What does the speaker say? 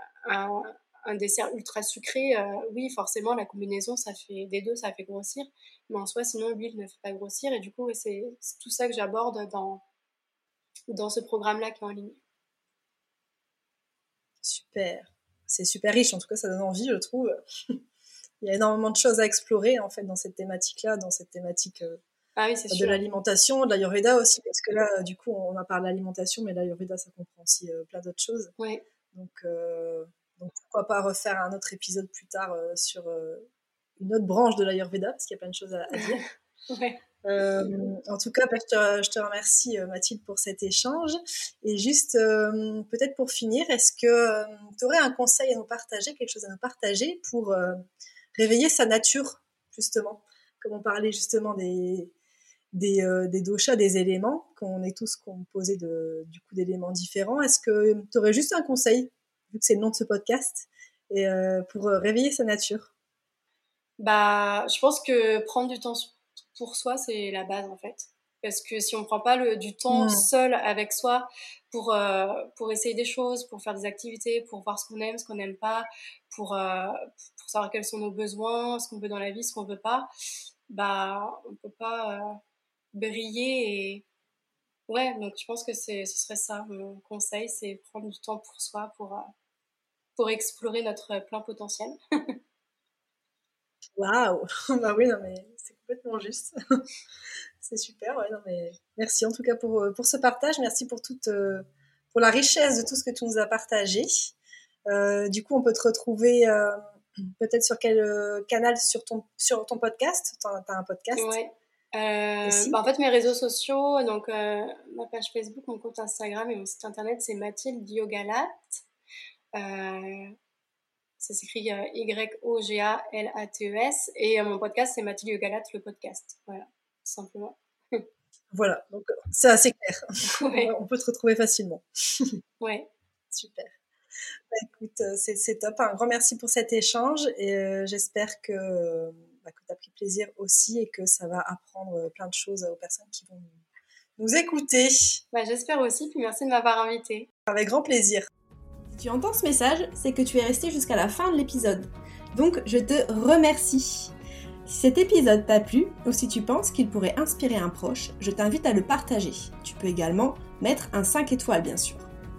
un, dessert ultra sucré, oui, forcément, la combinaison, ça fait des deux, ça fait grossir. Mais en soi, sinon, l'huile ne fait pas grossir. Et du coup, c'est tout ça que j'aborde dans, dans ce programme-là qui est en ligne. Super. C'est super riche. En tout cas, ça donne envie, je trouve. il y a énormément de choses à explorer en fait dans cette thématique-là, dans cette thématique euh, ah de l'alimentation, de l'ayurveda aussi, parce que là, du coup, on a parlé de l'alimentation, mais l'ayurveda, ça comprend aussi euh, plein d'autres choses. Donc, euh, donc, pourquoi pas refaire un autre épisode plus tard sur une autre branche de l'ayurveda, parce qu'il y a plein de choses à, dire. en tout cas, bah, je te, je te remercie Mathilde pour cet échange. Et juste, peut-être pour finir, est-ce que tu aurais un conseil à nous partager, quelque chose à nous partager pour réveiller sa nature, justement. Comme on parlait justement des, des, euh, des doshas, des éléments, qu'on est tous composés de, du coup d'éléments différents. Est-ce que tu aurais juste un conseil, vu que c'est le nom de ce podcast, euh, pour euh, réveiller sa nature? Bah, je pense que prendre du temps pour soi, c'est la base en fait. Parce que si on ne prend pas le, du temps mmh. seul avec soi pour, euh, pour essayer des choses, pour faire des activités, pour voir ce qu'on aime, ce qu'on n'aime pas, pour, euh, pour savoir quels sont nos besoins, ce qu'on veut dans la vie, ce qu'on ne veut pas, bah, on ne peut pas euh, briller. Et... Ouais, donc je pense que ce serait ça mon conseil, c'est prendre du temps pour soi, pour, pour explorer notre plein potentiel. Waouh Bah oui, non mais c'est complètement juste. c'est super. Ouais, non, mais merci en tout cas pour, euh, pour ce partage. Merci pour toute euh, pour la richesse de tout ce que tu nous as partagé. Euh, du coup, on peut te retrouver peut-être sur quel canal sur ton sur ton podcast? Tu as, un podcast? Ouais. Bah, en fait, mes réseaux sociaux, donc ma page Facebook, mon compte Instagram et mon site internet, c'est Mathilde Yogalat. ça s'écrit Y-O-G-A-L-A-T-E-S. Et mon podcast, c'est Mathilde Yogalat, le podcast. Voilà simplement. Voilà, donc c'est assez clair. On peut te retrouver facilement. ouais. Super. Bah, écoute, euh, c'est top. Un grand merci pour cet échange et euh, j'espère que, bah, que tu as pris plaisir aussi et que ça va apprendre plein de choses aux personnes qui vont nous écouter. Bah, J'espère aussi, puis merci de m'avoir invité. Avec grand plaisir. Si tu entends ce message, c'est que tu es resté jusqu'à la fin de l'épisode. Donc je te remercie. Si cet épisode t'a plu ou si tu penses qu'il pourrait inspirer un proche, je t'invite à le partager. Tu peux également mettre un 5 étoiles bien sûr.